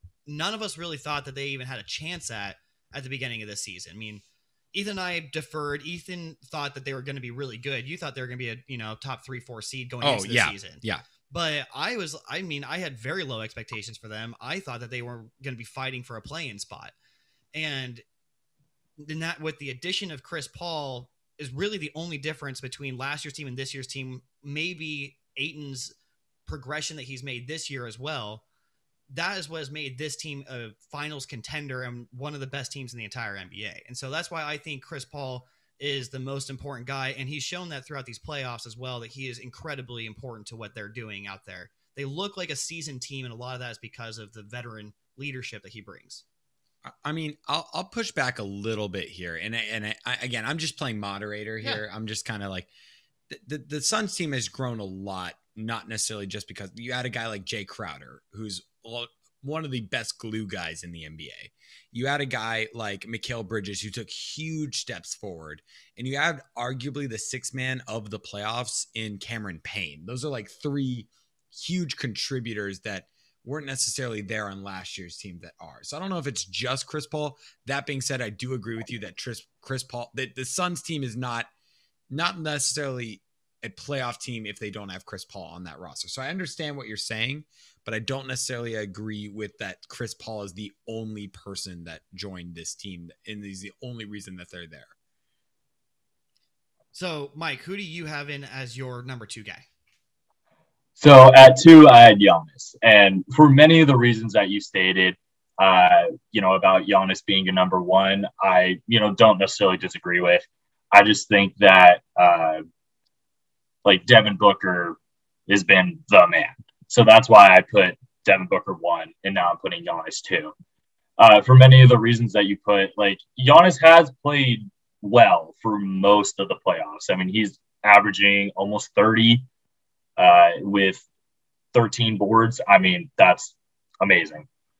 none of us really thought that they even had a chance at at the beginning of this season. I mean, Ethan and I deferred. Ethan thought that they were going to be really good. You thought they were going to be a you know top three, four seed going Oh, into the yeah. season. Yeah. But I was, I mean, I had very low expectations for them. I thought that they were going to be fighting for a play-in spot, and then that with the addition of Chris Paul is really the only difference between last year's team and this year's team. Maybe Ayton's progression that he's made this year as well. That is what has made this team a finals contender and one of the best teams in the entire NBA. And so that's why I think Chris Paul is the most important guy. And he's shown that throughout these playoffs as well, that he is incredibly important to what they're doing out there. They look like a seasoned team, and a lot of that is because of the veteran leadership that he brings. I- mean, I'll I'll push back a little bit here, and and I, I- again, I'm just playing moderator Yeah. here. I'm just kind of like the, the the Suns team has grown a lot, not necessarily just because you had a guy like Jay Crowder, who's one of the best glue guys in the NBA. You had a guy like Mikal Bridges who took huge steps forward, and you had arguably the six man of the playoffs in Cameron Payne. Those are like three huge contributors that weren't necessarily there on last year's team that are. So I don't know if it's just Chris Paul. That being said, I do agree with you that Chris Chris Paul that the Suns team is not not necessarily a playoff team if they don't have Chris Paul on that roster. So I understand what you're saying, but I don't necessarily agree with that Chris Paul is the only person that joined this team and is the only reason that they're there. So, Mike, who do you have in as your number two guy? So at two, I had Giannis, and for many of the reasons that you stated, uh, you know, about Giannis being a number one, I you know don't necessarily disagree with. I just think that uh, like Devin Booker has been the man, so that's why I put Devin Booker one, and now I'm putting Giannis two. Uh, for many of the reasons that you put, like Giannis has played well for most of the playoffs. I mean, he's averaging almost 30 uh, with 13 boards. I mean, that's amazing.